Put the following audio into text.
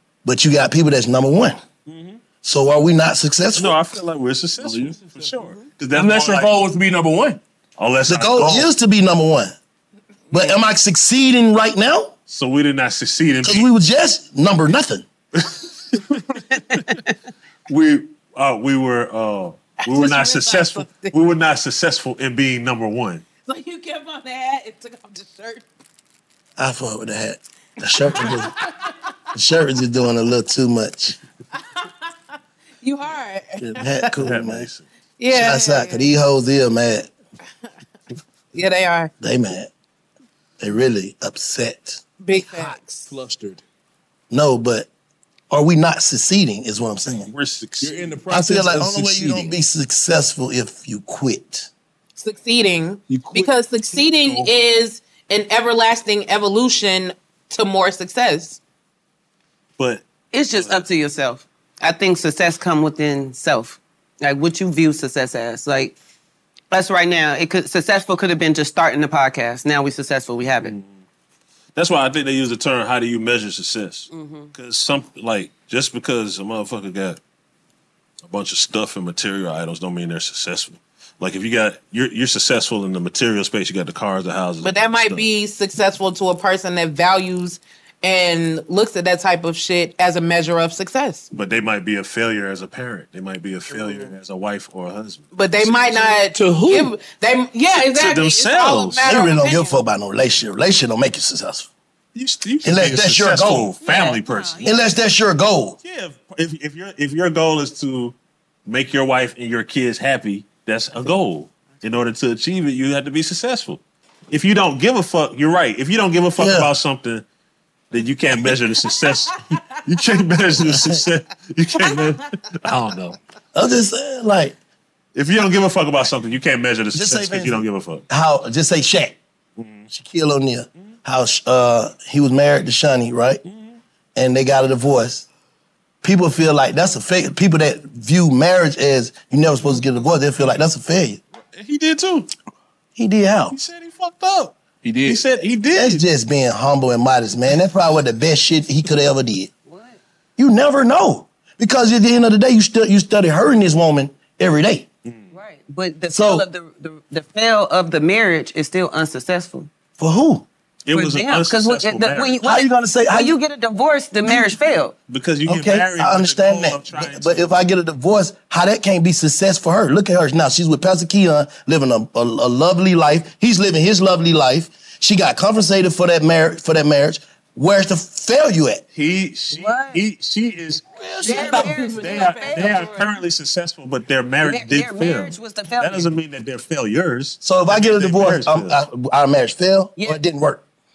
but you got people that's number one. Mm-hmm. So are we not successful? No, I feel like we're successful for sure. 'Cause that's Unless more your like- goal was to be number one. Unless the our goal, goal- is to be number one. But am I succeeding right now? So we did not succeed in Because we were just number nothing. we uh, we were uh, we were not successful. We were not successful in being number one. So you kept on the hat and took off the shirt. I fuck with the hat. The shirt was just, the shirt was just doing a little too much. You hard. The hat cool, man. Yeah. Shots out, cause these hoes here mad. Yeah, they are. They mad. They really upset. Big facts. Flustered. No, but are we not succeeding? Is what I'm saying. We're succeeding. You're in the I process feel like of the only way you don't succeeding. be successful if you quit. Succeeding. Because succeeding is an everlasting evolution to more success. But it's just up to yourself. I think success come within self, like what you view success as. Like us right now, it could successful could have been just starting the podcast. Now we successful. We have it. That's why I think they use the term "How do you measure success?" Mm-hmm. Because some like just because a motherfucker got a bunch of stuff and material items don't mean they're successful. Like if you got you're you're successful in the material space, you got the cars, the houses, But that might be successful to a person that values and looks at that type of shit as a measure of success. But they might be a failure as a parent. They might be a failure as a wife or a husband. But they might not to who? give they yeah, To exactly. It's all a themselves. matter They of really don't opinion. give a fuck about no relationship. Relationship don't make you successful. You, unless be a that's your successful goal. family person. Unless that's your goal. Yeah, if, if your if your goal is to make your wife and your kids happy, that's a goal. In order to achieve it, you have to be successful. If you don't give a fuck, you're right. If you don't give a fuck about something, then you can't measure the success. you can't measure the success. You can't. Measure, I don't know. I'm just saying, like, if you don't give a fuck about something, you can't measure the Just success say because you don't give a fuck. How just say Shaq, Shaquille O'Neal. How uh, he was married to Shani, right? And they got a divorce. People feel like that's a failure. People that view marriage as you're never supposed to get a divorce, they feel like that's a failure. He did too. He did how? He said he fucked up. He did. He said he did. That's just being humble and modest, man. That's probably what the best shit he could have ever did. You never know because at the end of the day, you still you study hurting this woman every day. But the fail of the, the the fail of the marriage is still unsuccessful. For who? It For was an them, 'cause when- unsuccessful the- when you- marriage. How you gonna say- how when you- you get a divorce, the marriage failed. because you okay, I understand that. But, but if I get a divorce, how that can't be success for her? Look at her now. She's with Pastor Keon, living a, a, a lovely life. He's living his lovely life. She got compensated for that marriage. For that marriage, where's the failure at? He, she, he, she is. Their marriage was They the are, fail. they are currently successful, but their marriage Their- did their fail. marriage was the That failure. doesn't mean that they're failures. So if I get a divorce, marriage um, I, our marriage failed or it didn't work.